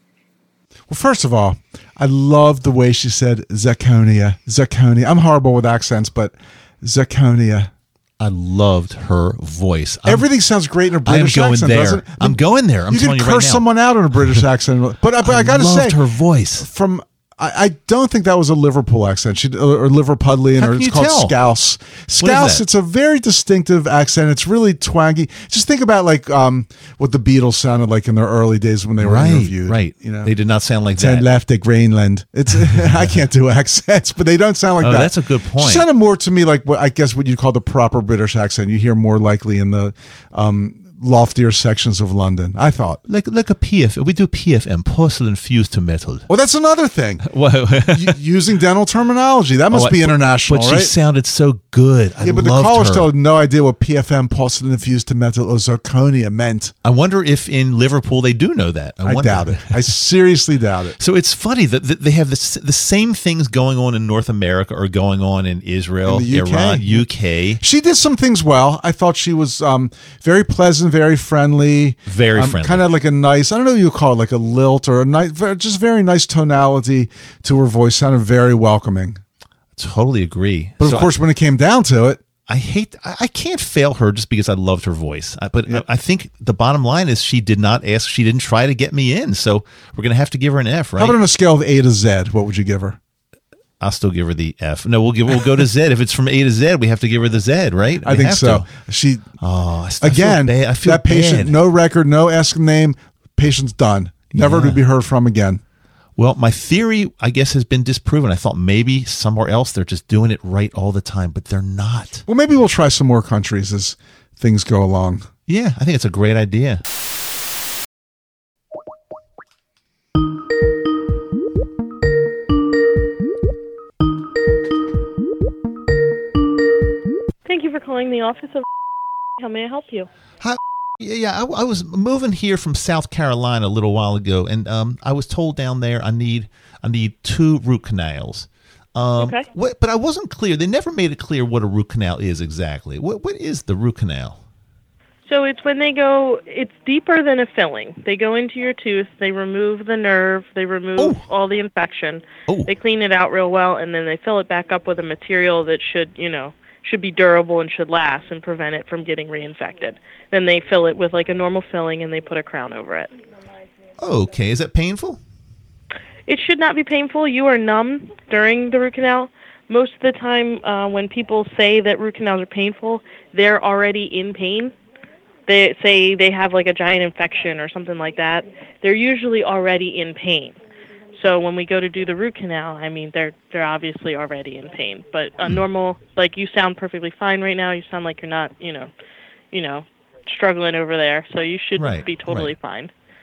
first of all, I love the way she said Zaconia. Zaconia. I'm horrible with accents, but Zaconia. I loved her voice. I'm- Everything sounds great in a I am British going accent, doesn't there. it? I'm going there. I'm you telling can you curse right now. someone out in a British accent, but I, but I, I gotta loved say, her voice from I, I don't think that was a Liverpool accent. She or Liverpudlian, How or can it's you called tell? Scouse. What is Scouse. that? It's a very distinctive accent. It's really twangy. Just think about like um, what the Beatles sounded like in their early days when they were right, interviewed. Right. You know. They did not sound like Ten that. left at Greenland. It's I can't do accents, but they don't sound like Oh, that. that's a good point. She sounded more to me like what I guess what you'd call the proper British accent. You hear more likely in the um, loftier sections of London. I thought. Like like a PF. We do PFM, porcelain fused to metal. Well, that's another thing. Whoa. U- using dental terminology that must Oh, I- be international, But she right? sounded so good. I yeah, but the loved caller her. still had no idea what PFM, porcelain infused to metal or zirconia meant. I wonder if in Liverpool they do know that. I, I wonder. doubt it. I seriously doubt it. So it's funny that that they have the, s- the same things going on in North America or going on in Israel, In the UK. Iran, UK. She did some things well. I thought she was um, very pleasant, very friendly, Very friendly. kind of like a nice. I don't know what you would call it, like a lilt or a nice, ver- just very nice tonality to her voice. Sounded very welcoming. Totally agree. But So of I- course, when it came down to it, I hate. I I can't fail her just because I loved her voice. I, but I, I think the bottom line is she did not ask. She didn't try to get me in. So we're gonna have to give her an F, How right? about on a scale of A to Z? What would you give her? I'll still give her the F. No, we'll give. We'll go to Z. If it's from A to Z, we have to give her the Z, right? I We think have so. to. She Oh, I s- I feel again. bad. I feel that patient, bad. no record, no ask name. Patient's done. Never Yeah. to be heard from again. Well, my theory, I guess, has been disproven. I thought maybe somewhere else they're just doing it right all the time, but they're not. Well, maybe we'll try some more countries as things go along. Yeah, I think it's a great idea. Thank you for calling the office of. How may I help you? Hi. Yeah, yeah. I, I was moving here from South Carolina a little while ago, and um, I was told down there I need I need two root canals. Um, Okay. what- but I wasn't clear. They never made it clear what a root canal is exactly. What what is the root canal? So it's when they go. It's deeper than a filling. They go into your tooth. They remove the nerve. They remove all the infection. They clean it out real well, and then they fill it back up with a material that should, you know, should be durable and should last and prevent it from getting reinfected. Then they fill it with like a normal filling, and they put a crown over it. Okay, is that painful? It should not be painful. You are numb during the root canal. Most of the time, uh, when people say that root canals are painful, they're already in pain. They say they have like a giant infection or something like that. They're usually already in pain. So when we go to do the root canal, I mean, they're they're obviously already in pain. But a normal, like you sound perfectly fine right now. You sound like you're not, you know, you know, struggling over there. So you should Right, be totally right. fine.